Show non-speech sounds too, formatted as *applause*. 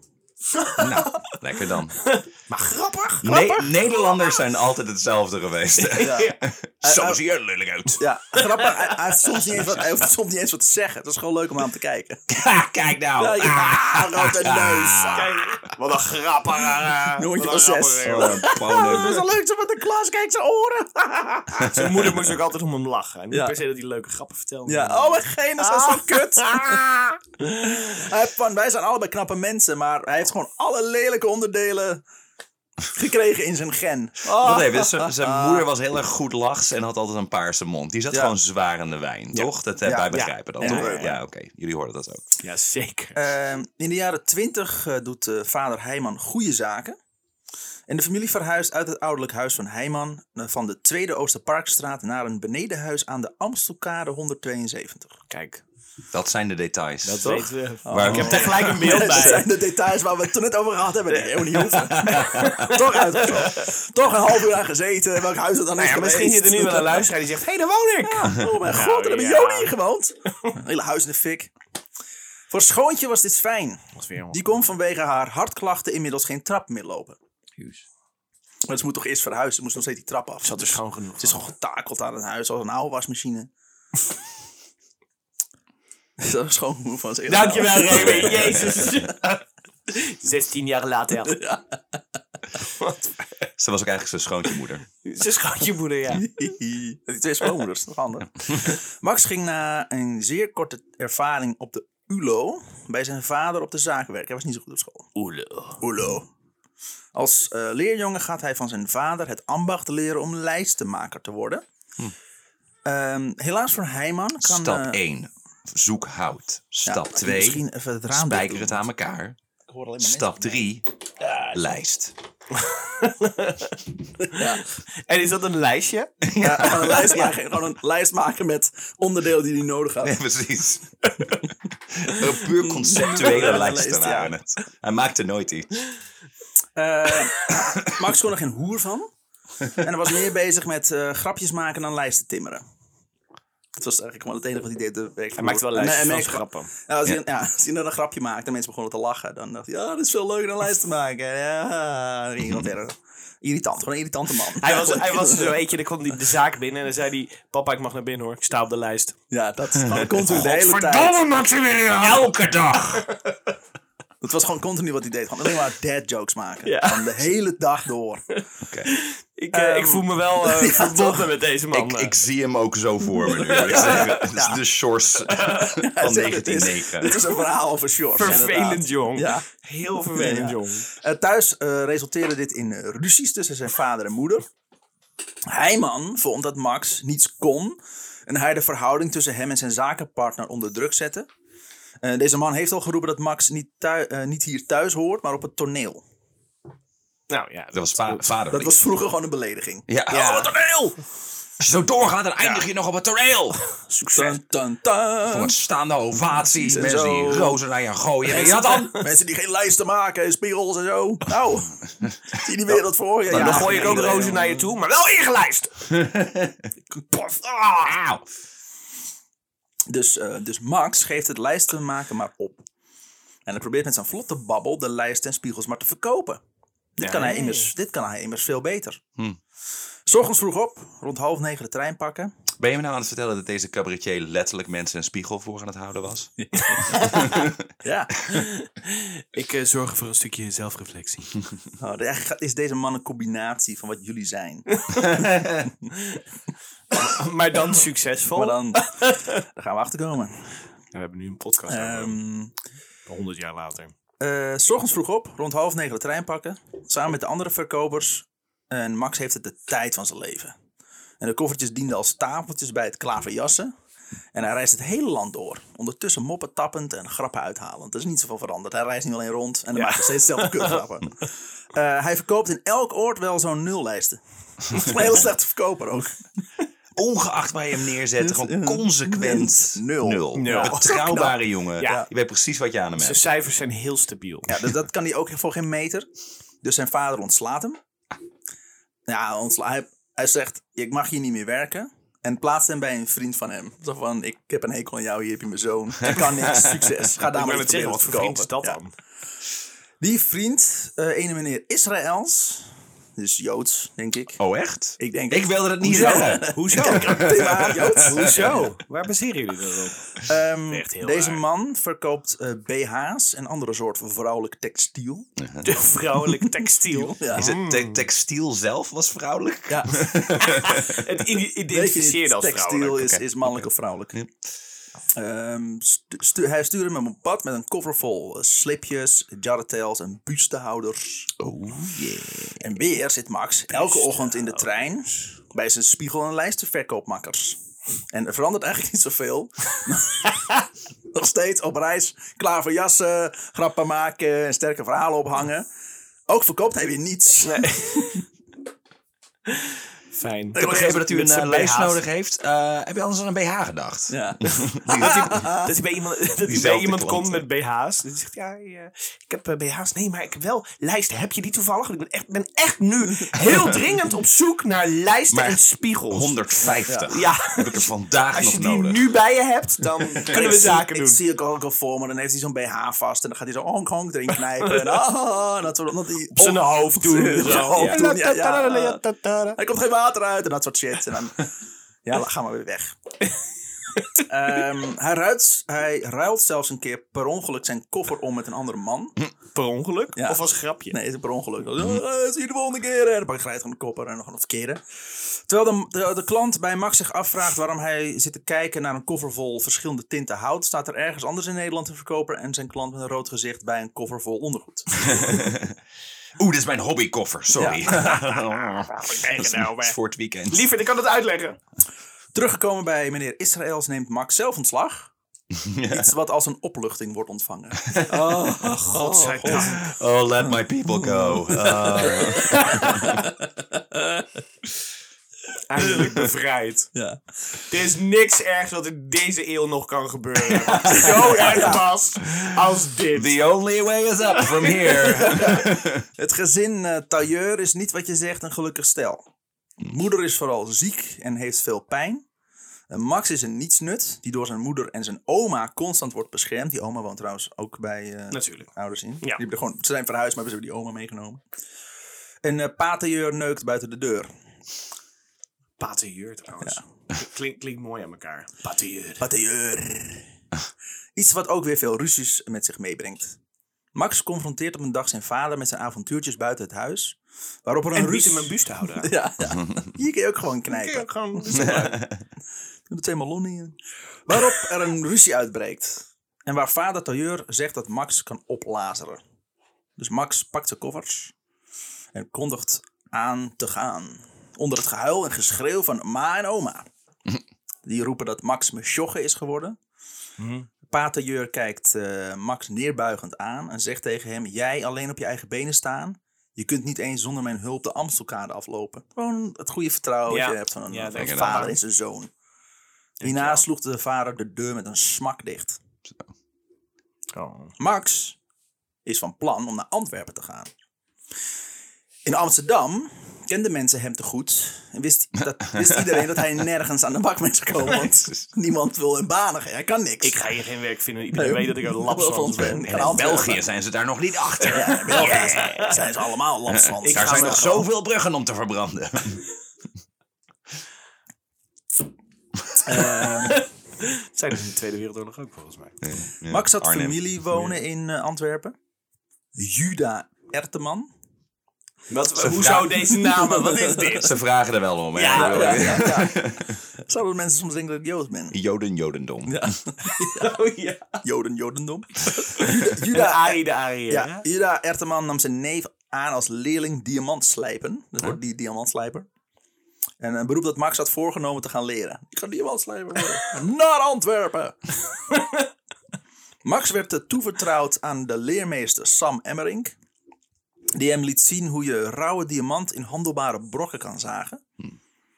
Nou, lekker *laughs* dan. Maar grappig! Ne- Nederlanders zijn altijd hetzelfde *laughs* geweest. Ja. *laughs* Zo zie je er lelijk *laughs* uit. Ja, grappig. Hij, hij, heeft soms niet eens wat, hij hoeft soms niet eens wat te zeggen. Het is gewoon leuk om aan te kijken. Kijk nou. Ah, rotte neus. Kijk, wat een grappig. *laughs* eh, Jongetje wat een Ah. van grappig, zes. joh. *laughs* Dat is wel leuk, zo met de klas. Kijk zijn oren. Zijn moeder moest ook altijd om hem lachen. Hij moest Ja. per se dat hij leuke grappen vertelde. Ja, oh mijn genus is zo Ah. kut. Hij heeft van, wij zijn allebei knappe mensen, maar hij heeft gewoon alle lelijke onderdelen gekregen in zijn gen. Wacht even, z- *laughs* zijn moeder was heel erg goed lachs en had altijd een paarse mond. Die zat Ja. gewoon zwaar in de wijn, toch? Dat, eh, Ja. Wij Ja. begrijpen dat, Ja. toch? Ja, Ja, ja, ja. oké. Jullie hoorden dat ook. Jazeker. Ehm, in de jaren 20 eh, doet eh, vader Heijman goede zaken. En de familie verhuist uit het ouderlijk huis van Heijman eh, van de Tweede Oosterparkstraat naar een benedenhuis aan de Amstelkade 172. Kijk, Dat zijn de details. dat Toch? Oh. weten we. Waar- Ik heb er gelijk *laughs* een beeld *laughs* Dat bij. zijn de details waar we het toen net over gehad hebben. Nee, helemaal niet hoeven. *laughs* Toch uitgezocht. Toch een half uur aan gezeten. Welk huis het dan Nou is ja, misschien geweest. zit er nu wel een luisteraar die zegt: hé, hey, daar woon ik. *laughs* Oh mijn god, daar ja. hebben Joni gewoond. Een hele huis in de fik. Voor Schoontje was dit fijn. Wat weer, Die kon vanwege haar hartklachten inmiddels geen trap meer lopen. Maar ze moet toch eerst verhuizen. Ze moest nog steeds die trap af. Ze Dat is schoon genoeg. het is al getakeld aan een huis als een oude wasmachine. *laughs* Dat is gewoon moe van ze. *laughs* *laughs* Dankjewel, Remy. Jezus. *laughs* 16 jaar later. Ze was ook eigenlijk zijn schoontje moeder. *laughs* Ze schat je moeder, ja. *laughs* Die twee schoonmoeders, toch handig. Max ging na een zeer korte ervaring op de ULO bij zijn vader op de zaak werken. Hij was niet zo goed op school. Oelo. Oelo. Als eh, leerjongen gaat hij van zijn vader het ambacht leren om lijstenmaker te worden. Ehm, helaas voor Heijman kan... Stap eh, 1. Zoek hout. ja, Stap kan je 2. Misschien even het raam Spijker dicht het doen? aan elkaar. Ik hoor alleen maar Stap mensen. 3. *laughs* Lijst. En is dat een lijstje? Ja, gewoon een lijst maken. Gewoon een lijst maken met onderdelen die hij nodig had. Nee, precies. een puur conceptuele lijst waren het. Hij maakte nooit iets. Eh, Max kon er geen hoer van. En hij was meer bezig met eh, grapjes maken dan lijsten timmeren. Dat was eigenlijk gewoon het enige wat hij deed. De hij maakt wel lijstjes van zijn grappen. Ja, als, Hij, ja, als hij dan een grapje maakte en mensen begonnen te lachen, dan dacht hij, ja, dat is veel leuker dan lijsten maken. Ja, dan ging hij gewoon verder. Irritant, gewoon een irritante man. Hij was, hij was zo eentje, dan kwam hij de zaak binnen en dan zei hij... Papa, ik mag naar binnen hoor, ik sta op de lijst. Ja, dat is gewoon continu de hele tijd. Maximilian! Elke dag! Dat was gewoon continu wat hij deed. Gewoon alleen maar dad jokes maken. Ja. Gewoon de hele dag door. Oké. Ik, eh, Ehm, ik voel me wel *laughs* eh ja, verbonden met deze man. eh. Ik, ik zie hem ook zo voor *laughs* me nu. moet ik zeggen. Het is de shores van Zeker, dit is- Dit 1909. is een verhaal over short. Vervelend jong. Ja. Heel vervelend Ja. jong. Eh, thuis eh, resulteerde dit in eh, ruzies tussen zijn vader en moeder. Heiman vond dat Max niets kon en hij de verhouding tussen hem en zijn zakenpartner onder druk zette. Eh, deze man heeft al geroepen dat Max niet, thui- eh, niet hier thuis hoort, maar op het toneel. Nou ja, Dat was va- vader. Dat was vroeger gewoon een belediging. Ja. Oh, het toneel! Als je zo doorgaat, dan eindig je nog op het toneel. *laughs* Succes. Tan, tan, Een tan. staande ovaties. en Mensen die zo. rozen naar je gooien. Weet je dat dan? Mensen die geen lijsten maken en spiegels en zo. *laughs* Nou, zie die wereld voor je. Nou, dan gooi ja, ik ook iedereen, rozen naar je jongen. toe, maar wel ingelijst. *laughs* Pof. Ah. Auw. Dus, eh, dus Max geeft het lijsten maken maar op. En hij probeert met zijn vlotte babbel de lijsten en spiegels maar te verkopen. Dit, kan, hij immers, dit kan hij immers veel beter. S ochtends vroeg op, rond half negen de trein pakken. *laughs* Ben je me nou aan het vertellen dat deze cabaretier letterlijk mensen een spiegel voor aan het houden was? *laughs* Ja, Ik eh, zorg voor een stukje *laughs* zelfreflectie. oh, eigenlijk is deze man een combinatie van wat jullie zijn. maar dan succesvol. Maar *laughs* dan, daar gaan we achter komen. We hebben nu een podcast Ehm 100 jaar later. eh, s ochtends vroeg op, rond half negen de trein pakken. Samen met de andere verkopers. En Max heeft het de tijd van zijn leven. En de koffertjes dienden als tafeltjes bij het klaverjassen. En hij reist het hele land door. Ondertussen moppen tappend en grappen uithalend. Er is niet zoveel veranderd. Hij reist nu alleen rond en hij maakt nog steeds dezelfde kutgrappen. Eh, hij verkoopt in elk oord wel zo'n nullijsten. Dat is een hele slechte verkoper ook. Ongeacht waar je hem neerzet, gewoon consequent Nul. Nul. Betrouwbare jongen. Ja. Je weet precies wat je aan hem De hebt. cijfers zijn heel stabiel. Ja, dus dat kan hij ook voor geen meter. Dus zijn vader ontslaat hem. Ja, ontsla hij, hij zegt, ik mag hier niet meer werken. En plaatst hem bij een vriend van hem. Zo van, ik heb een hekel aan jou, hier heb je mijn zoon. Ik *laughs* kan niks, succes. Ga daar Ik maar wil eens het zeggen, proberen wat voor verkopen. vriend is dat Ja. dan? Die vriend, eh ene meneer Israëls. Dus Joods, denk ik. Oh, echt? Ik denk- ik wilde dat niet zeggen. *laughs* Hoezo? *laughs* *laughs* Prima, Joods. Hoezo? Waar baseren jullie dat *laughs* op? Ehm, Echt heel deze raar. man verkoopt eh, BH's en andere soort van vrouwelijk textiel. De *laughs* vrouwelijke textiel. Ja. Is het te- textiel zelf was vrouwelijk? Ja, *laughs* Het i- weet je niet, identificeerde als textiel vrouwelijk. is, is mannelijk of vrouwelijk. Ehm, stu- stu- hij stuurde me op pad met een koffer vol eh, slipjes, jarretails en bustehouders. Oh En weer zit Max elke ochtend in de trein bij zijn spiegel en lijstenverkoopmakkers. En er verandert eigenlijk niet zoveel. *laughs* Nog steeds op reis, klaar voor jassen, grappen maken en sterke verhalen ophangen. Ook verkoopt hij weer niets. Fijn. Ik heb begrepen dat u een Met zijn eh, lijst BH's. nodig heeft. Eh, heb je anders aan een BH gedacht? Ja. *laughs* dat, hij, dat hij bij iemand, *laughs* dat hij bij Diezelfde iemand klant, komt hè. met BH's. Dat hij zegt, ja, eh, ik heb eh, BH's. Nee, maar ik heb wel lijsten. Heb je die toevallig? Want Ik ben echt, ben echt *laughs* nu heel dringend op zoek naar lijsten Maar en spiegels. 150. Ja. *laughs* Heb ik er vandaag Als je nog die nodig. nu bij je hebt, *laughs* dan kunnen Ik we zie- zaken Ik doen. zie ook al voor me. Dan heeft hij zo'n BH vast. En dan gaat hij zo honk *laughs* honk erin knijpen. en ah, dat soort dat hij Op zijn hoofd *laughs* doen. *laughs* Op zijn Zo. hoofd doen, ja, ja. Ja. Er komt geen water uit en dat soort shit. En dan, *laughs* ja, dan gaan we weer weg. Ehm, hij, ruilt, hij ruilt zelfs een keer per ongeluk zijn koffer om met een andere man. Per ongeluk? Ja. Of als grapje? Nee, het is per ongeluk. Dan, eh, eh, zie je de volgende keer. En dan pak ik gewoon de koffer en nog een verkeerde. Terwijl de, de, de klant bij Max zich afvraagt waarom hij zit te kijken naar een koffer vol verschillende tinten hout, staat er ergens anders in Nederland een verkoper en zijn klant met een rood gezicht bij een koffer vol ondergoed. *laughs* Oeh, dit is mijn hobbykoffer. Sorry. *laughs* Kijk Dat er is nou bij. voor het weekend. *laughs* Liever, ik kan het uitleggen. Teruggekomen bij meneer Israëls neemt Max zelf ontslag. Iets wat als een opluchting wordt ontvangen. Oh, godzijdank. Oh, let my people go. Uh, *laughs* Eindelijk bevrijd. Ja. Er is niks ergs wat in deze eeuw nog kan *laughs* gebeuren. Zo erg was als dit. the only way is up from here. *laughs* Het gezin eh, Tailleur is niet wat je zegt een gelukkig stel. Moeder is vooral ziek en heeft veel pijn. En Max is een nietsnut die door zijn moeder en zijn oma constant wordt beschermd. Die oma woont trouwens ook bij eh, Natuurlijk. ouders in. Die Ja. hebben gewoon, ze zijn verhuisd, maar ze hebben die oma meegenomen. En eh pa Tailleur neukt buiten de deur. Patilleur trouwens. Klinkt klinkt mooi aan elkaar. Patilleur. Pa Tailleur. Iets wat ook weer veel ruzies met zich meebrengt. Max confronteert op een dag zijn vader met zijn avontuurtjes buiten het huis. Waarop er een En ruzie... niet in *laughs* mijn buste houden. Ik Ja, ja. Hier kun je ook gewoon knijpen. heb gewoon- Doe er twee ballonnen in. Waarop er een ruzie uitbreekt. En waar vader Tailleur zegt dat Max kan oplazeren. Dus Max pakt zijn koffers en kondigt aan te gaan. Onder het gehuil en geschreeuw van ma en *laughs* oma. Die roepen dat Max mesjogge is geworden. Mhm. Pa Tailleur kijkt eh, Max neerbuigend aan en zegt tegen hem... Jij alleen op je eigen benen staan? Je kunt niet eens zonder mijn hulp de Amstelkade aflopen. Gewoon het goede vertrouwen dat Ja. je hebt van een Ja, een denk vader ik. en zijn zoon. Hierna sloeg de vader de deur met een smak dicht. Oh. Max is van plan om naar Antwerpen te gaan. In Amsterdam kenden mensen hem te goed. En *laughs* wist, dat, wist iedereen dat hij nergens aan de bak mee zou komen. Want Jezus. niemand wil hem banen. Hij kan niks. Ik ga hier geen werk vinden. Iedereen Nee. weet dat ik een Lapsland lapsland ben. ben. En in België zijn ze daar nog niet achter. Ja, *laughs* in België zijn- zijn ze allemaal lapsland. Ik daar ga zijn maar nog gewoon- zoveel bruggen om te verbranden. Dat zijn er in de Tweede Wereldoorlog ook volgens mij. Max had Arnhem. familie wonen in eh, Antwerpen. Juda Erteman. Wat, Ze hoezo vragen- deze namen? Wat is dit? *laughs* Ze vragen er wel om. hè. Ja, Ik bedoel, Zouden mensen soms denken dat ik Joost ben? *laughs* Joden, *laughs* Jodendom. Oh ja. Joden, *laughs* Jodendom. De Juda, Arie, de Arie. hè? ja, Juda Erteman nam zijn neef aan als leerling diamantslijpen. Dus wordt die diamantslijper. En een beroep dat Max had voorgenomen te gaan leren. Ik ga diamantslijper *laughs* worden. Naar Antwerpen! *laughs* Max werd eh, toevertrouwd aan de leermeester Sam Emmerink. Die hem liet zien hoe je rauwe diamant in handelbare brokken kan zagen. Hm.